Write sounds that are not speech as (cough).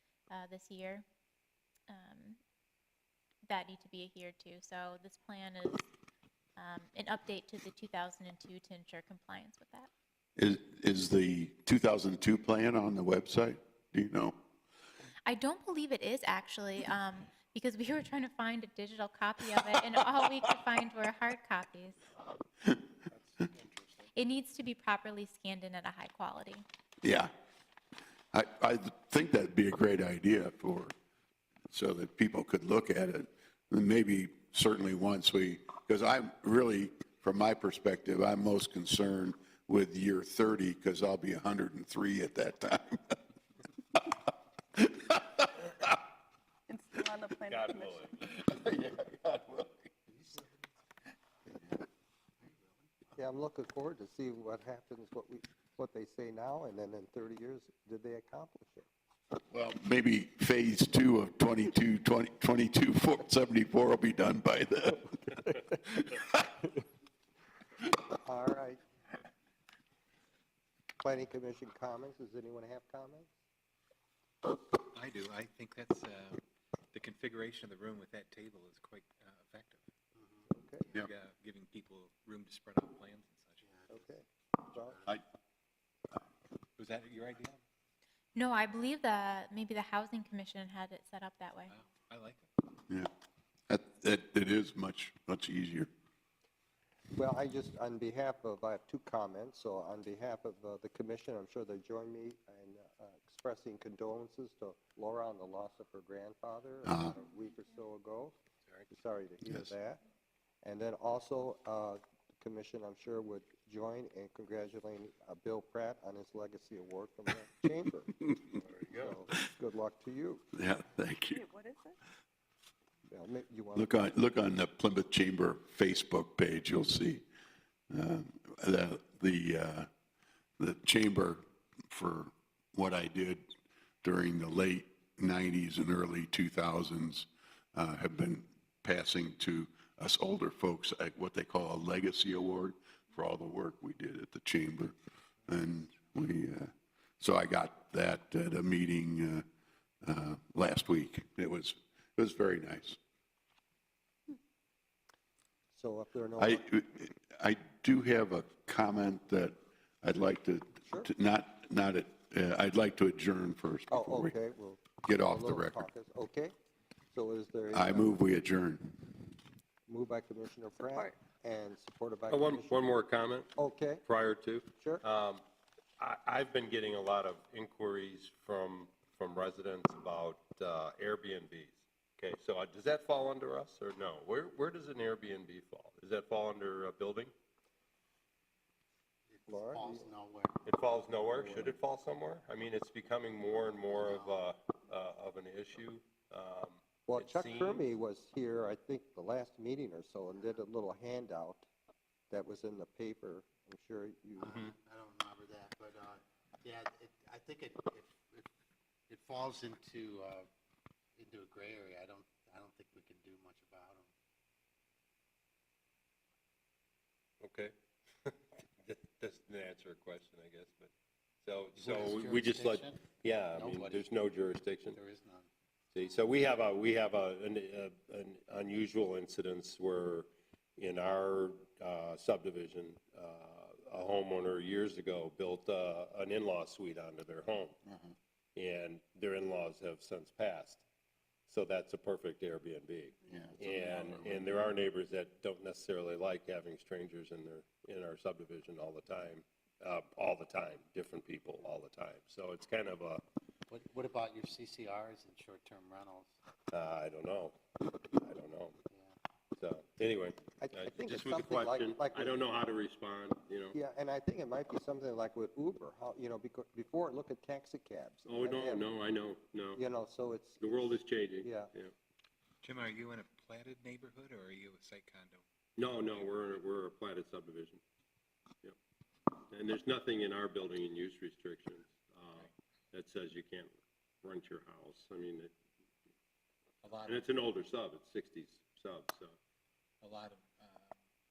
uh, this year um, that need to be adhered to. So this plan is um, an update to the 2002 to ensure compliance with that. Is, is the 2002 plan on the website? Do you know? I don't believe it is (laughs) actually, um, because we were trying to find a digital copy of it, and all we could find were hard copies. It needs to be properly scanned in at a high quality. Yeah. I, I think that'd be a great idea for, so that people could look at it. And maybe certainly once we, because I'm really, from my perspective, I'm most concerned with year 30 because I'll be 103 at that time. It's still on the planning commission. Yeah, I'm looking forward to see what happens, what we, what they say now, and then in 30 years, did they accomplish it? (laughs) Well, maybe phase two of 22, 20, 22, 74 will be done by then. All right. Planning Commission comments, does anyone have comments? I do. I think that's, uh, the configuration of the room with that table is quite uh, effective. Okay, Yeah. Uh, Giving people room to spread out plans and such. okay. Well, Was that your idea? No, I believe that maybe the Housing Commission had it set up that way. Wow, I like it. Yeah, that, that, it is much, much easier. Well, I just, on behalf of, I have two comments, so on behalf of uh, the commission, I'm sure they join me in uh, expressing condolences to Laura on the loss of her grandfather about a week or so ago. Sorry to hear Uh-huh. Yes. that. And then also, uh, the commission, I'm sure, would join in congratulating uh, Bill Pratt on his legacy award from (laughs) the chamber. There you go. Good luck to you. Yeah, thank you. Wait, what is it? Now, ma- You want, Look on, look on the Plymouth Chamber Facebook page, you'll see um, the, the, uh, the chamber for what I did during the late 90s and early 2000s uh, have been passing to us older folks uh, what they call a legacy award for all the work we did at the chamber. And we, uh, so I got that at a meeting uh, uh, last week. It was, it was very nice. so if there are no, I, I do have a comment that I'd like to, to- not, not, at- uh, I'd like to adjourn first oh, before we okay, we'll. get a off the little record. caucus. Okay, so is there? a, I uh, move we adjourn. Moved by Commissioner Pratt Support. and supported by Uh, One, Commissioner. one more comment Okay, prior to. Sure. Um, I, I've been getting a lot of inquiries from, from residents about uh, Airbnbs. Okay, so uh, does that fall under us or no? Where, where does an Airbnb fall? Does that fall under a building? Laura, It falls nowhere? Should it fall somewhere? I mean, it's becoming more and more of a, uh, of an issue. Um, well, it Chuck seems- Kermy was here, I think, the last meeting or so, and did a little handout that was in the paper. I'm sure you, Uh, Mm-hmm. I don't remember that, but, uh, yeah, it, I think it, it, it- it falls into, uh, into a gray area. I don't, I don't think we can do much about them. Okay. (laughs) That doesn't answer a question, I guess, but, so, so we just let, jurisdiction? yeah, I mean, Nobody. there's no jurisdiction. There is none. See, so we have a, we have a, an, a- an unusual incidence where in our uh, subdivision, uh, a homeowner years ago built uh, an in-law suite onto their home. And their in-laws have since passed. So that's a perfect Airbnb. And, and there are neighbors that don't necessarily like having strangers in their, in our subdivision all the time, uh, all the time, different people all the time. So it's kind of a, What, what about your CCRs and short-term rentals? uh, I don't know. I don't know. So, anyway, I- I uh, think it's just was a something like- question. like I with- don't know how to respond, you know. yeah, and I think it might be something like with Uber, how, you know, becau- before, look at taxi cabs. Oh, and- no, and, no, I know, no. You know, so it's, The world is changing. Yeah. Jim, are you in a platted neighborhood or are you a site condo? No, no, we're, in a- we're a platted subdivision. Yep. And there's nothing in our building and use restrictions, uh, that says you can't rent your house. I mean, it- A lot and of, it's an older sub, it's sixties sub, so. uh, a lot of um,